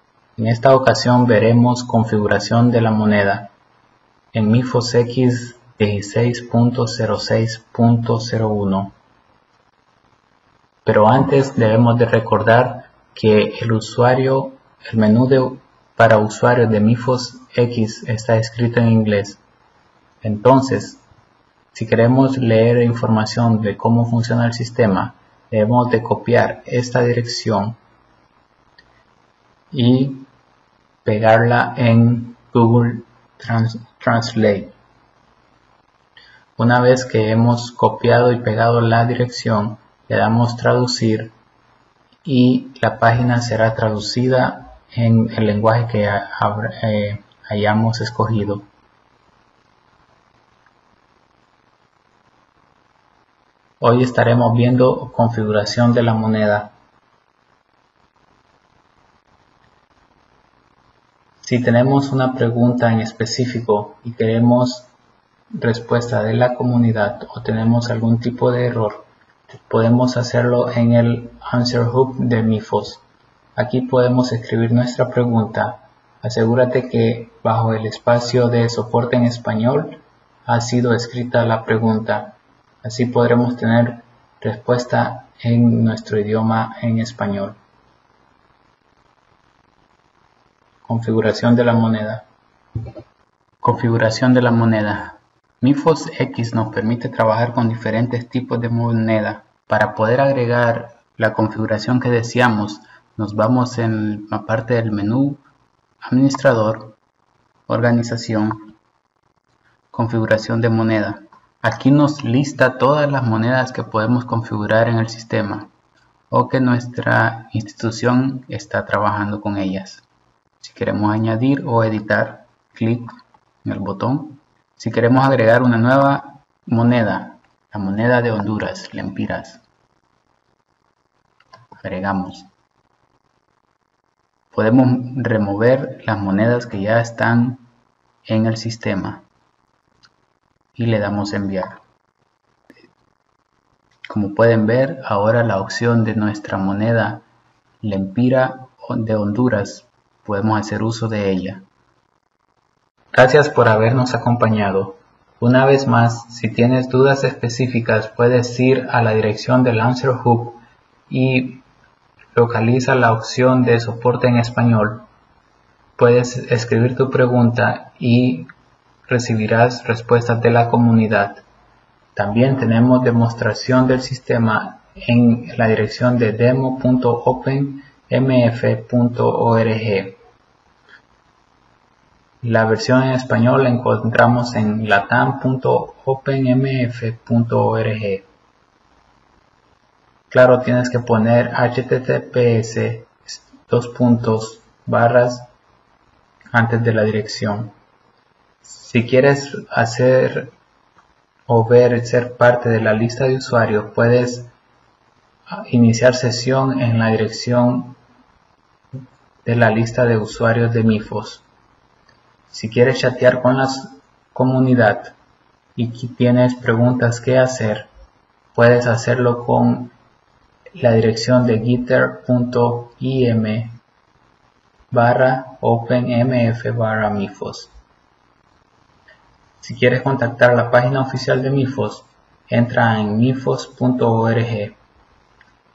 En esta ocasión veremos configuración de la moneda en MIFOS X 16.06.01. Pero antes debemos de recordar que el usuario, el menú para usuarios de MIFOS X está escrito en inglés. Entonces, si queremos leer información de cómo funciona el sistema, debemos de copiar esta dirección y pegarla en Google Translate. Una vez que hemos copiado y pegado la dirección, le damos traducir y la página será traducida en el lenguaje que eh, hayamos escogido. Hoy estaremos viendo configuración de la moneda. Si tenemos una pregunta en específico y queremos respuesta de la comunidad o tenemos algún tipo de error, podemos hacerlo en el Answer Hub de MIFOS. Aquí podemos escribir nuestra pregunta. Asegúrate que bajo el espacio de soporte en español ha sido escrita la pregunta Así podremos tener respuesta en nuestro idioma en español. Configuración de la moneda. Configuración de la moneda. MIFOS X nos permite trabajar con diferentes tipos de moneda. Para poder agregar la configuración que deseamos, nos vamos en la parte del menú Administrador, Organización, Configuración de moneda. Aquí nos lista todas las monedas que podemos configurar en el sistema o que nuestra institución está trabajando con ellas. Si queremos añadir o editar, clic en el botón. Si queremos agregar una nueva moneda, la moneda de Honduras, Lempiras, agregamos. Podemos remover las monedas que ya están en el sistema y le damos enviar. Como pueden ver, ahora la opción de nuestra moneda Lempira de Honduras, podemos hacer uso de ella. Gracias por habernos acompañado. Una vez más, si tienes dudas específicas, puedes ir a la dirección del Answer Hub y localiza la opción de soporte en español. Puedes escribir tu pregunta y recibirás respuestas de la comunidad. También tenemos demostración del sistema en la dirección de demo.openmf.org. La versión en español la encontramos en latam.openmf.org. Claro, tienes que poner https dos puntos barras antes de la dirección. Si quieres hacer o ver ser parte de la lista de usuarios, puedes iniciar sesión en la dirección de la lista de usuarios de MIFOS. Si quieres chatear con la comunidad y tienes preguntas que hacer, puedes hacerlo con la dirección de gitter.im barra openmf barra mifos. Si quieres contactar la página oficial de MIFOS, entra en mifos.org